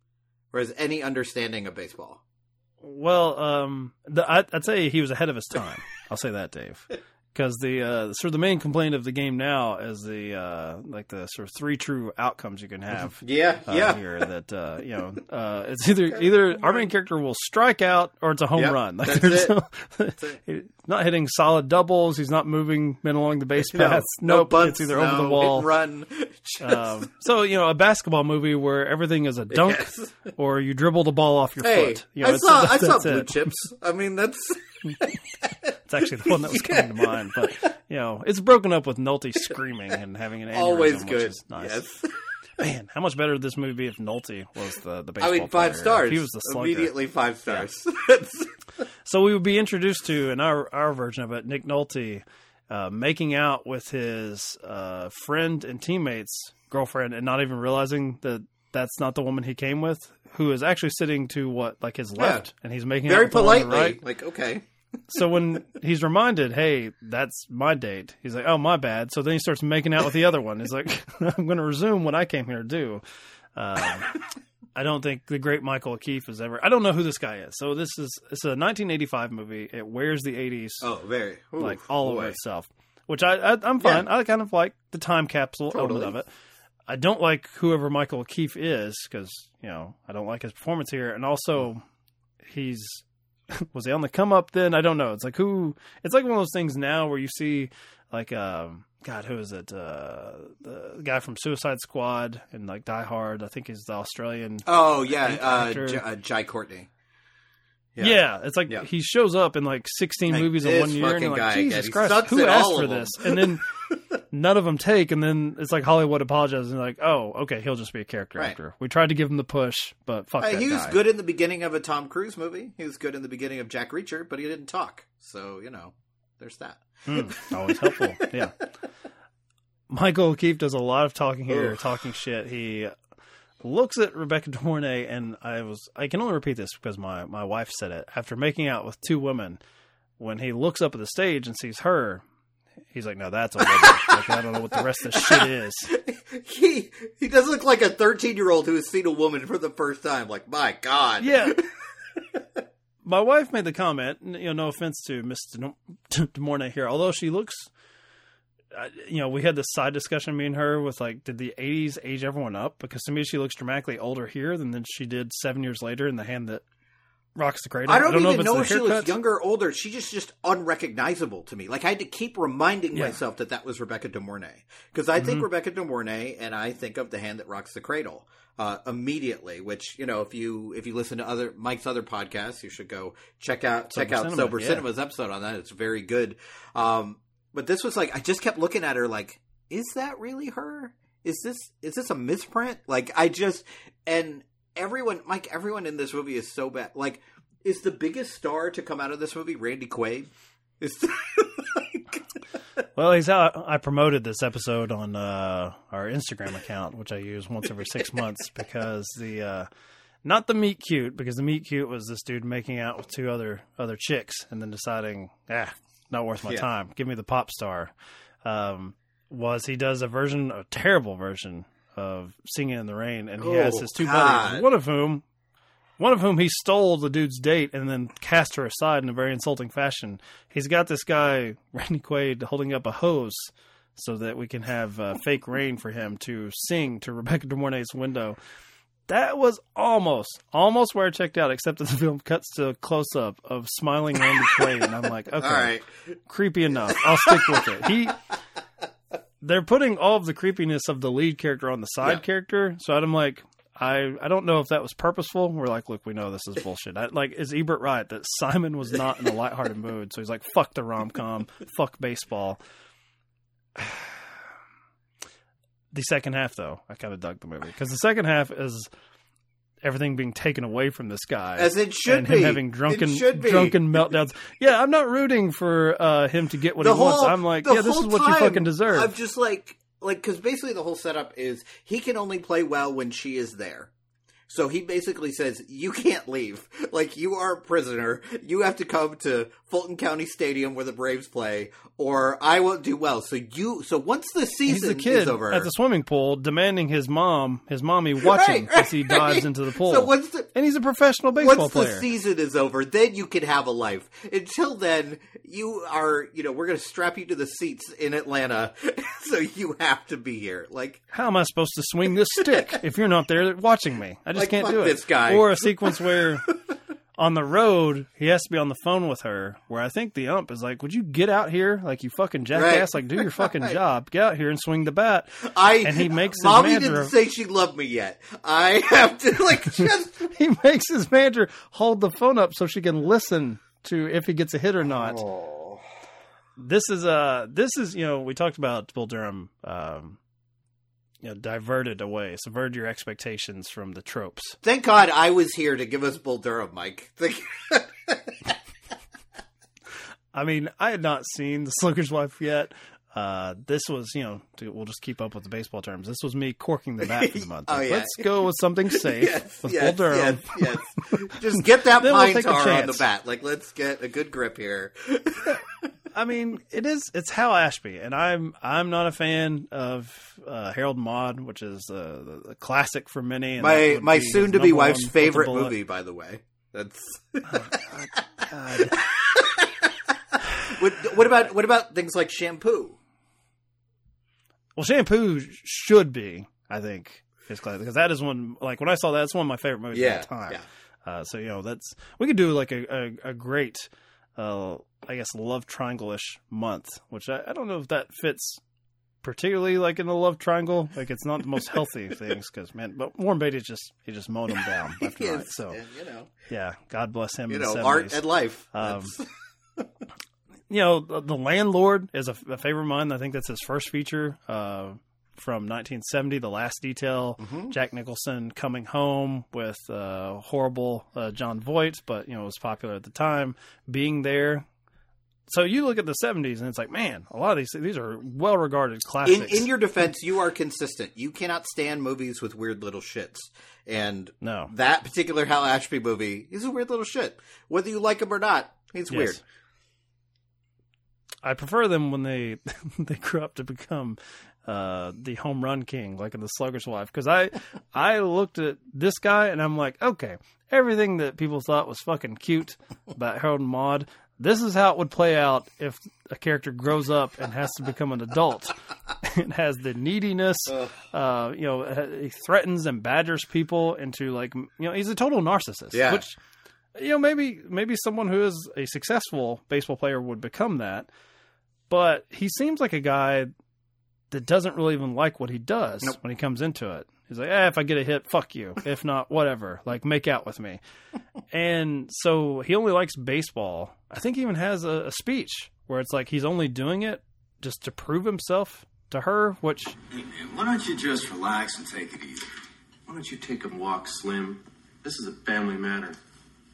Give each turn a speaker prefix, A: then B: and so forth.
A: or has any understanding of baseball.
B: Well, um, the, I, I'd say he was ahead of his time. I'll say that, Dave, because the uh, sort of the main complaint of the game now is the uh, like the sort of three true outcomes you can have.
A: Yeah,
B: uh,
A: yeah.
B: Here that uh, you know, uh, it's either either our main character will strike out or it's a home
A: Yep,
B: run. Like
A: that's it.
B: no- he's not hitting solid doubles. He's not moving men along the base
A: No,
B: paths.
A: no
B: nope,
A: bunts,
B: it's either
A: no
B: over the wall.
A: run. Just-
B: Um, so you know, a basketball movie where everything is a dunk,
A: Yes.
B: or you dribble the ball off your
A: Hey,
B: foot. You know,
A: I saw I saw Blue
B: it.
A: Chips. I mean, that's
B: It's actually the one that was coming to mind, but you know, it's broken up with Nolte screaming and having an aneurysm,
A: always
B: which
A: good.
B: is nice.
A: Yes.
B: Man, how much better would this movie be if Nolte was the the baseball
A: I mean, five
B: player?
A: stars.
B: If he was the slugger.
A: Immediately five stars. That's-
B: So we would be introduced to in our our version of it, Nick Nolte uh, making out with his uh, friend and teammates girlfriend, and not even realizing that that's not the woman he came with, who is actually sitting to what like his left, and he's making
A: Very
B: out with the the
A: politely.
B: right.
A: Like, okay.
B: So when he's reminded, hey, that's my date, he's like, oh, my bad. So then he starts making out with the other one. He's like, I'm going to resume what I came here to do. Um, I don't think the great Michael O'Keefe has ever. I don't know who this guy is. So this is it's a 1985 movie. It wears the 80s
A: Oh, very. Ooh,
B: like all
A: boy.
B: over itself, which I, I I'm fine. I kind of like the time capsule
A: Totally.
B: element of it. I don't like whoever Michael O'Keefe is because you know I don't like his performance here, and also he's was he on the come up then? I don't know. It's like who? It's like one of those things now where you see like um God, who is it? Uh, the guy from Suicide Squad and like Die Hard. I think he's the Australian.
A: Oh, yeah. Uh. J- uh, Jai Courtney.
B: Yeah. it's like
A: Yeah.
B: he shows up in like 16
A: Like,
B: movies in one year, and you're like,
A: again.
B: Jesus Christ, who asked for this? And then none of them take, and then it's like Hollywood apologizes and like, oh, okay, he'll just be a character
A: Right.
B: actor. We tried to give him the push, but fuck
A: Uh, he was
B: guy.
A: good in the beginning of a Tom Cruise movie. He was good in the beginning of Jack Reacher, but he didn't talk. So, you know, there's that.
B: Mm, always helpful. Yeah. Michael O'Keefe does a lot of talking here,
A: Ugh.
B: talking shit. He looks at Rebecca De Mornay, and I was I can only repeat this because my my wife said it after making out with two women. When he looks up at the stage and sees her, he's like, "No, that's a woman." like, I don't know what the rest of the shit is.
A: He he does look like a thirteen year old who has seen a woman for the first time. Like, my God.
B: Yeah. My wife made the comment. You know, no offense to Miss De De Mornay here, although she looks. Uh, You know, we had this side discussion, me and her, with like, did the '80s age everyone up? Because to me, she looks dramatically older here than than she did seven years later in the hand that rocks the cradle.
A: I don't,
B: know
A: even
B: if
A: know if she looks younger or older. She just just unrecognizable to me. Like I had to keep reminding
B: Yeah.
A: myself that that was Rebecca De Mornay because I
B: Mm-hmm.
A: think Rebecca De Mornay and I think of the hand that rocks the cradle uh, immediately. Which you know, if you if you listen to other Mike's other podcasts, you should go check out check
B: Sober
A: out
B: Cinema,
A: Sober
B: yeah.
A: Cinema's episode on that. It's very good. Um, but this was like I just kept looking at her like, is that really her? Is this is this a misprint? Like I just and everyone Mike everyone in this movie is so bad. Like is the biggest star to come out of this movie Randy Quaid? Is
B: Well, he's how I promoted this episode on uh, our Instagram account, which I use once every six months because the uh, not the meet cute because the meet cute was this dude making out with two other other chicks and then deciding, ah, not worth my
A: Yeah.
B: time. Give me the pop star. Um, was he does a version, a terrible version of Singing in the Rain, and he has
A: Oh,
B: his two
A: God.
B: buddies, one of whom one of whom he stole the dude's date and then cast her aside in a very insulting fashion. He's got this guy, Randy Quaid, holding up a hose so that we can have uh, fake rain for him to sing to Rebecca De Mornay's window. That was almost, almost where I checked out, except that the film cuts to a close up of smiling Randy Quaid, and I'm like, okay,
A: all right?
B: creepy enough. I'll stick with it. He, they're putting all of the creepiness of the lead character on the side
A: Yeah.
B: character, so I'm like, I I don't know if that was purposeful. We're like, look, we know this is bullshit. I, like, is Ebert right that Simon was not in a lighthearted mood? So he's like, fuck the rom com, fuck baseball. The second half, though, I kind of dug the movie because the second half is everything being taken away from this guy,
A: As it should be
B: and him having drunken
A: be.
B: drunken meltdowns. Yeah, I'm not rooting for uh, him to get what
A: The
B: he wants. I'm like, yeah, this is what you fucking deserve.
A: I'm just like like because basically the whole setup is he can only play well when she is there. So he basically says, "You can't leave. Like you are a prisoner. You have to come to Fulton County Stadium where the Braves play, or I won't do well." So you, so once the
B: He's
A: season
B: kid
A: is over,
B: at the swimming pool demanding his mom, his mommy, watching him
A: Right,
B: as he dives
A: right.
B: into the pool.
A: So once the
B: and he's a professional baseball
A: once
B: player.
A: the season is over, then you can have a life. Until then, you are, you know, we're going to strap you to the seats in Atlanta, so you have to be here. Like,
B: How am I supposed to swing this stick if you're not there watching me? I just
A: Like,
B: can't do it.
A: this guy.
B: Or a sequence where on the road he has to be on the phone with her, where I think the ump is like, "Would you get out here, like you fucking jackass?
A: Right.
B: Like do your fucking job. Get out here and swing the bat."
A: I
B: And he makes his
A: mommy
B: manager-
A: didn't say she loved me yet. I have to like just
B: he makes his manager hold the phone up so she can listen to if he gets a hit or not.
A: Oh.
B: This is uh this is you know we talked about Bull Durham um you know diverted away subvert your expectations from the tropes.
A: thank God I was here to give us Bull Durham, Mike.
B: I mean, I had not seen The Slugger's Wife yet. Uh, this was, you know, to, we'll just keep up with the baseball terms. This was me corking the bat for the month.
A: Oh,
B: Like,
A: yeah.
B: Let's go with something safe
A: yes,
B: Bull Durham.
A: yes, yes. Just get that
B: we'll
A: pine
B: a
A: tar on the bat. Like, let's get a good grip here.
B: I mean, it is. It's Hal Ashby, and I'm I'm not a fan of uh, Harold Maude, which is uh, the, the classic for many. And
A: My my soon to be wife's
B: a
A: favorite movie, by the way. That's
B: God.
A: what, what about what about things like shampoo?
B: Well, shampoo should be, I think, his classic because that is one. Like when I saw that, it's one of my favorite movies
A: Yeah,
B: of all time.
A: yeah.
B: Uh, so you know, that's we could do like a a, a great, uh, I guess, love triangle ish month, which I, I don't know if that fits particularly like in the love triangle. Like it's not the most healthy things because man, but Warren Beatty just he just mowed them down left and right. So
A: and, you know,
B: yeah, God bless him.
A: you know,
B: the
A: art and life.
B: Um,
A: That's-
B: you know, the, the landlord is a, a favorite of mine. I think that's his first feature uh, from 1970, The Last Detail.
A: Mm-hmm.
B: Jack Nicholson coming home with uh, horrible uh, Jon Voight, but you know, it was popular at the time. Being there, so you look at the '70s, and it's like, man, a lot of these these are well regarded
A: In,
B: classics.
A: in your defense, you are consistent. You cannot stand movies with weird little shits. And
B: No.
A: that particular Hal Ashby movie is a weird little shit. Whether you like him or not, he's
B: Yes.
A: weird.
B: I prefer them when they they grew up to become uh, the home run king, like in the Slugger's Wife. Because I I looked at this guy and I'm like, okay, everything that people thought was fucking cute about Harold and Maude, this is how it would play out if a character grows up and has to become an adult. it has the neediness, uh, you know, he threatens and badgers people into like, you know, he's a total narcissist.
A: Yeah.
B: Which you know, maybe maybe someone who is a successful baseball player would become that. But he seems like a guy that doesn't really even like what he does
A: Nope.
B: when he comes into it. He's like, eh, if I get a hit, fuck you. If not, whatever. Like, make out with me. and so he only likes baseball. I think he even has a, a speech where it's like he's only doing it just to prove himself to her, which
C: Why don't you just relax and take it easy? Why don't you take a walk, Slim? This is a family matter.